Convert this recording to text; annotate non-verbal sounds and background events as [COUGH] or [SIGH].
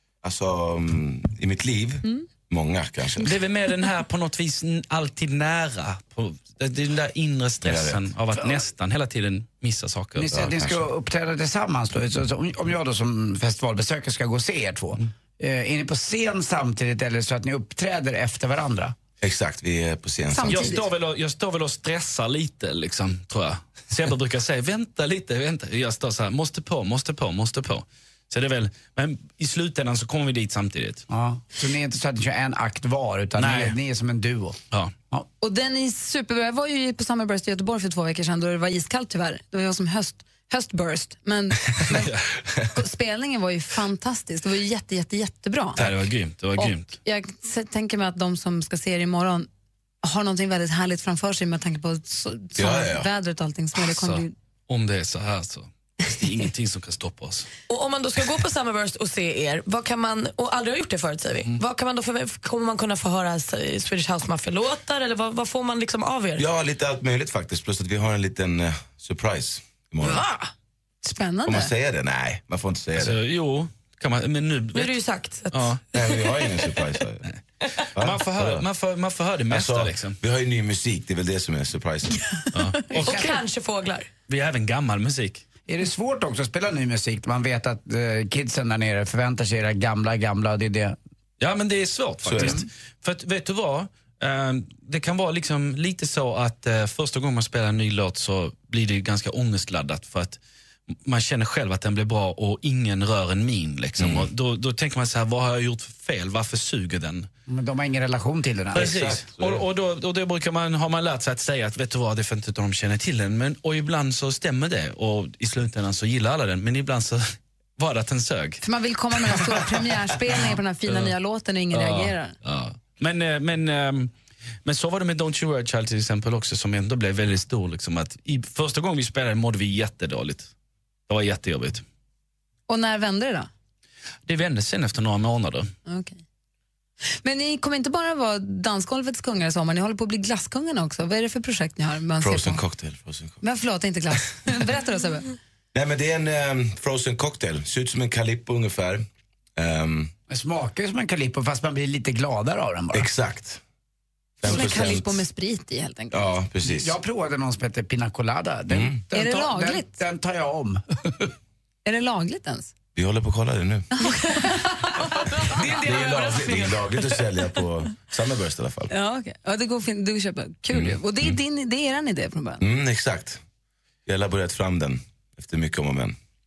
Alltså mm, i mitt liv, många kanske. Det är väl mer den här på något vis n- alltid nära. På, det, det är den där inre stressen av att nästan hela tiden missa saker. Ni, säger att ni ska uppträda tillsammans då. Så, så, om- om jag då som festivalbesökare ska gå och se er två. Eh, är ni på scen samtidigt eller så att ni uppträder efter varandra? Exakt, vi är på scen Jag står, väl och, jag står väl och stressar lite, liksom, tror jag. Sebbe brukar säga, vänta lite, vänta. Jag står så här, måste på, måste på, måste på. Så det är väl, men i slutändan så kommer vi dit samtidigt. Ja. Så ni är inte så att ni kör en akt var utan ni, Nej. är- ni är som en duo? Ja. Och den är superbra. Jag var ju på Summerburst i Göteborg för två veckor sedan då det var iskallt tyvärr. Det var jag som höst, höstburst. [LAUGHS] Men, men spelningen var ju fantastisk. Det var ju jätte, jätte, jättebra. Det var grymt, det var grymt. Jag s- tänker mig att de som ska se er imorgon har någonting väldigt härligt framför sig med tanke på so Ja, ja. vädret och allting. Som är. det kommer Alltså, bli... om det är så här så finns det ingenting som kan [LAUGHS] stoppa oss. Och om man då ska gå på Summerburst och se er, vad kan man, och aldrig har gjort det förut säger vi, Mm. vad kan man då för, kommer man kunna få höra eh, Swedish House Mafia-låtar eller vad, vad får man liksom av er? Ja, lite allt möjligt faktiskt. Plus att vi har en liten eh, surprise imorgon. Får man Spännande. säga det? Nej, man får inte säga Alltså, det. jo, kan man, men nu... Nu är det ju sagt. Att, Ja. Nej, men vi har ingen surprise. va? Va? Man får höra, man får, man får höra det mesta Alltså, liksom. Vi har ju ny musik, det är väl det som är [LAUGHS] surprisen. och kanske fåglar. Vi har även gammal musik. Är det svårt också att spela ny musik? Man vet att eh, kidsen där nere förväntar sig era gamla, gamla och det är det. Ja, men det är svårt Så är faktiskt. För att, vet du vad? Eh, Det kan vara liksom lite så att eh, första gången man spelar en ny låt så blir det ganska ångestladdat för att man känner själv att den blir bra och ingen rör en min. Liksom. Och då, då tänker man så här, vad har jag gjort för fel? Varför suger den? Men de har ingen relation till den här. Precis. Och, och, då, och då brukar man, har man lärt sig att säga att vet du vad, det är för inte att de känner till den. Men, och ibland så stämmer det och i slutändan så gillar alla den. Men ibland så [LAUGHS] var det att den sög. För man vill komma med den här stora premiärspelningen på den här fina Ja. nya låten och ingen Ja. reagerar. Ja. Men, eh, men, ehm, men så var det med Don't You Worry Child till exempel också som ändå blev väldigt stor. Liksom, att i, första gången vi spelade mådde vi jättedåligt. Det var jättejobbigt. Och när vände det då? Det vände sen efter några månader. Okej. Men ni kommer inte bara vara dansgolvets kungar i sommar, ni håller på att bli glasskungarna också. Vad är det för projekt ni har? Man ser Frozen på? cocktail. Frozen cocktail. Men förlåt, [LAUGHS] inte glass. Berätta då Sebbe. Nej, men det är en ehm, frozen cocktail. Ser ut som en Calippo ungefär. Ehm, Det smakar ju som en Calippo fast man blir lite gladare av den bara. Exakt. Som en 5%. Calippo med sprit i helt enkelt. ja, precis. Jag provade någon som heter Pina Colada. Den, Mm. den Är det tar, lagligt? Den, den tar jag om. Är det lagligt ens? Vi håller på att kolla det nu. Det är en Det del av är lagligt, det är överraskningen. lagligt att sälja på Summerburst i alla fall. Ja, okej. Ja, det går fint. Du köper. Kul ju. Och det är, din, det är er idé från början. Mm, exakt. Jag har laborerat fram den efter mycket om och men. Mm.